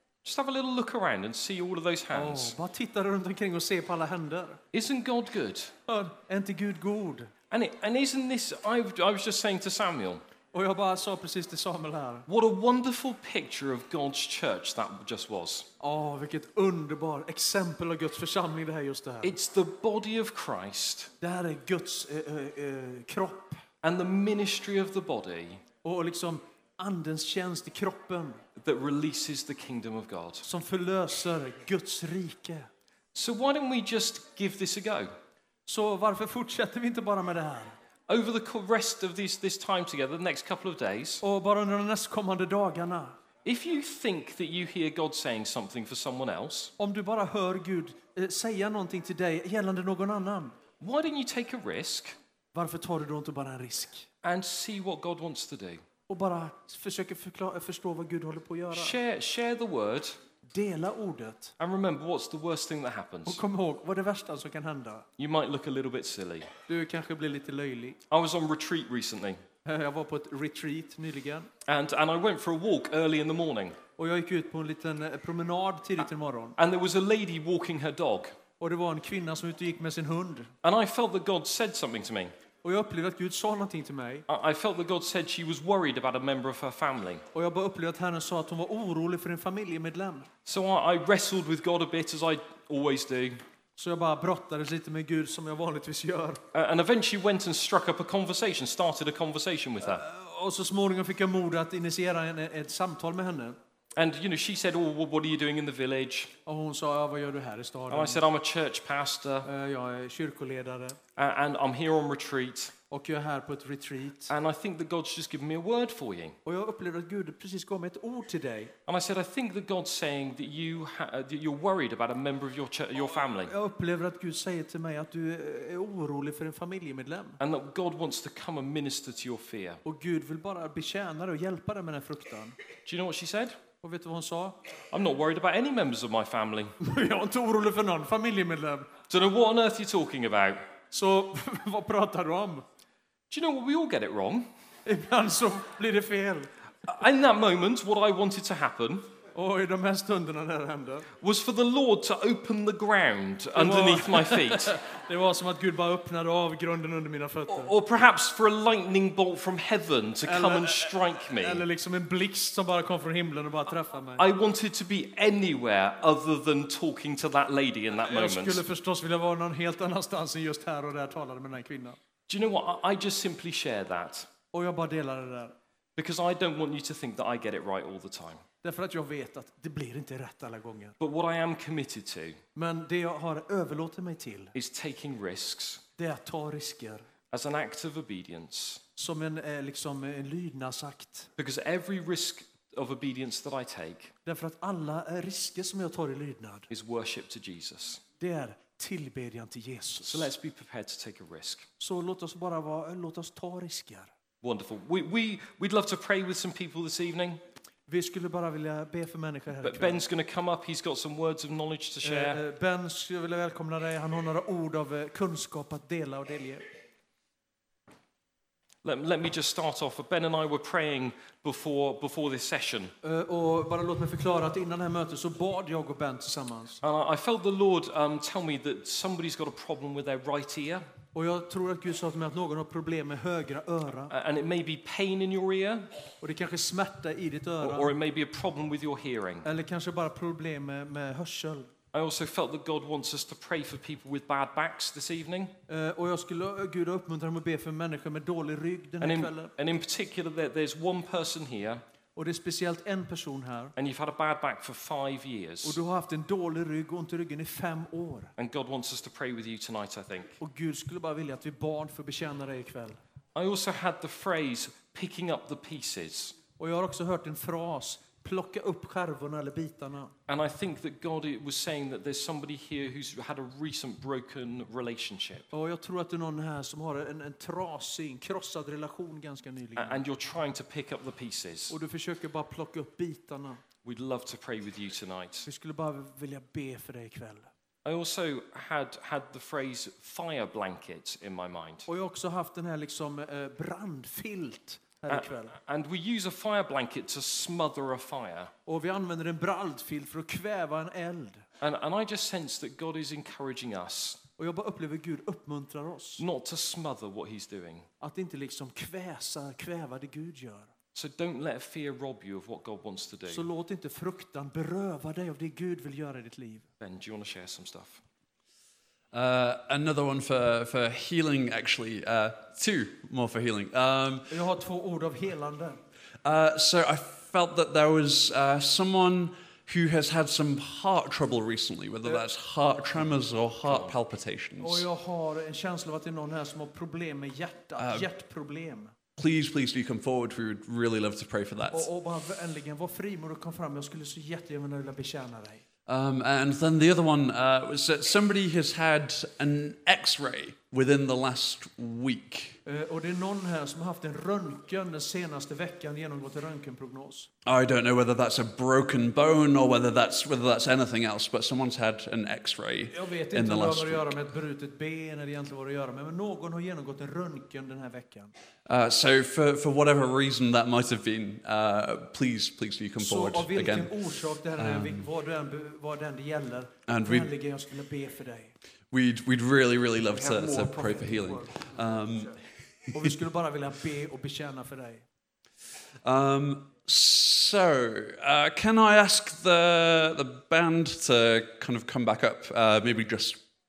Just have a little look around and see all of those hands. bara titta runt omkring och se på alla händer. Isn't God good? Är inte Gud god? And, it, and isn't this, I, I was just saying to Samuel, Och jag bara sa precis till Samuel här. what a wonderful picture of God's church that just was. Åh, vilket underbart exempel av Guds församling det här just det här. It's the body of Christ Det här är Guds eh, eh, eh, kropp and the ministry of the body och liksom andens tjänst i kroppen that releases the kingdom of God. som förlöser Guds rike. So why don't we just give this a go? Så varför fortsätter vi inte bara med det här? Over the rest of this, this time together, the next couple of days, Och bara under de nästkommande dagarna, if you think that you hear God saying something for someone else, om du bara hör Gud eh, säga någonting till dig gällande någon annan, why don't you take a risk varför tar du då inte bara en risk? and see what God wants to do? Och bara försöker förklara, förstå vad Gud håller på att göra. Share, share the word, Dela ordet. and remember what's the worst thing that Och happens? kom ihåg, vad är det värsta som kan hända? You might look a little bit silly. Du kanske blir lite löjlig. I was on retreat recently, Eh, Jag var på ett retreat nyligen. and, and I went for a walk early in the morning, Och jag gick ut på en liten eh, promenad tidigt i morgon. and there was a lady walking her dog, Och det var en kvinna som ute och gick med sin hund. and I felt that God said something to me. Och jag upplevde att Gud sa någonting till mig. I felt that God said she was worried about a member of her family. Och jag bara upplevde att Herren sa att hon var orolig för en familjemedlem. So I, I wrestled with God a bit, as I always do, Så jag bara brottades lite med Gud som jag vanligtvis gör. uh, and eventually went and struck up a conversation, started a conversation with her. Och så småningom fick jag mod att initiera en, ett samtal med henne. And you know, she said, "Oh, what are you doing in the village?" Och hon sa, vad gör du här i And staden? I said, "I'm a church pastor, "Eh, Jag är kyrkoledare uh, and I'm here on retreat, och jag är här på ett retreat. and I think that God's just given me a word for you." Och jag upplevde att Gud precis gav mig ett ord till dig. And I said, "I think that God's saying that you ha- uh, that you're worried about a member of your your family, Jag upplever att Gud säger till mig att du är orolig för en familjemedlem. and that God wants to come and minister to your fear." Och Gud vill bara betjäna dig och hjälpa dig med den fruktan. Do you know what she said? Och vet du vad hon sa? I'm not worried about any members of my family. Jag är inte orolig för någon familjemedlem. Don't know what on earth you're talking about. Så vad pratar du om? Do you know what? We all get it wrong. Ibland så blir det fel. In that moment, what I wanted to happen Och i de här stunderna när det händer. was for the Lord to open the ground underneath my feet, Det var som att Gud bara öppnade av grunden under mina fötter. or perhaps for a lightning bolt from heaven to come Eller- and strike Eller me. liksom en blixt som bara kom från himlen och bara träffade mig. I wanted to be anywhere other than talking to that lady in that Jag skulle moment. förstås vilja vara någon helt annanstans än just här och där talade med den här kvinnan. Do you know what? I, I just simply share that Och jag bara delar det där. because I don't want you to think that I get it right all the time. Därför att jag vet att det blir inte rätt alla gånger. But what I am committed to Men det jag har överlåtit mig till, is taking risks det är att ta risker. as an act of obedience. Som en, eh, liksom en lydnadsakt. Because every risk of obedience that I take Därför att alla eh, risker som jag tar i lydnad, is worship to Jesus. det är tillbedjan till Jesus. So let's be prepared to take a risk. Så låt oss bara vara, låt oss ta risker. Wonderful. We, we, we'd love to pray with some people this evening. Vi skulle bara vilja be för människor här But ikväll. Ben's going to come up. He's got some words of knowledge to share. Eh, eh, Ben skulle vilja välkomna dig. Han har några ord av eh, kunskap att dela och delge. Let, let me just start off. Ben and I were praying before, before this session. Eh, Och bara låt mig förklara att innan det här mötet så bad jag och Ben tillsammans. And I, I felt the Lord um, tell me that somebody's got a problem with their right ear. Och jag tror att Gud sa till mig att någon har problem med högra öra. Uh, and it may be pain in your ear, Och det kanske är smärta i ditt or, öra. or it may be a problem with your hearing. Eller kanske bara problem med, med hörsel. I also felt that God wants us to pray for people with bad backs this evening. Eh, Och jag skulle, Gud har uppmuntrat mig att be för människor med dålig rygg den And här in, kvällen. and in particular, there, there's one person here, Och det är speciellt en person här. and you've had a bad back for five Och years. du har haft en dålig rygg och ont i ryggen i fem år. And God wants us to pray with you tonight, I think. Och Gud skulle bara vilja att vi för att betjäna dig ikväll. I also had the phrase picking up the pieces. Och jag har också hört en fras, plocka upp skärvorna eller bitarna. And I think that God was saying that there's somebody here who's had a recent broken relationship. Och jag tror att det är någon här som har en, en trasig, en krossad relation ganska nyligen. And you're trying to pick up the pieces. Och du försöker bara plocka upp bitarna. We'd love to pray with you tonight. Vi skulle bara vilja be för dig ikväll. I also had, had the phrase fire blanket in my mind. Och jag har också haft den här liksom eh, brandfilt här A- ikväll. And we use a fire blanket to smother a fire. Och vi använder en brandfilt för att kväva en eld. And, and I just sense that God is encouraging us Och jag bara upplever Gud uppmuntrar oss. not to smother what He's doing. Att inte liksom kväsa, kväva det Gud gör. So don't let fear rob you of what God wants to Så do. låt inte fruktan beröva dig av det Gud vill göra i ditt liv. Ben, do you want to share some stuff? Uh, another one for, for healing, actually. Uh, two more for healing. Um, Jag har två ord av helande. uh, so I felt that there was uh, someone who has had some heart trouble recently, whether that's heart tremors or heart Och palpitations. jag har en känsla av att det är någon här som har problem med hjärtat, hjärtproblem. Please, please do come forward. We would really love to pray for that. Och, och bara äntligen var frimodig och kom fram. Jag skulle så jättegärna vilja betjäna dig. Um, and then the other one uh, was that somebody has had an x ray within the last week. Eh, Och det är någon här som har haft en röntgen den senaste veckan, genomgått en röntgenprognos. I don't know whether that's a broken bone or whether that's, whether that's anything else, but someone's had an x ray Jag vet in inte om det har att göra med ett brutet ben eller egentligen vad det har att göra med, men någon har genomgått en röntgen den här veckan. Uh, so, for, for whatever reason that might have been, uh, please, please do come Så forward av vilken again. orsak det här är, vad det än, vad det än gäller, And vänligen jag skulle be för dig. We'd, we'd really, really love to, to pray for healing. Um, Och vi skulle bara vilja be och betjäna för dig. um, so, uh, can I ask the, the band to kind of come back up? Uh, maybe just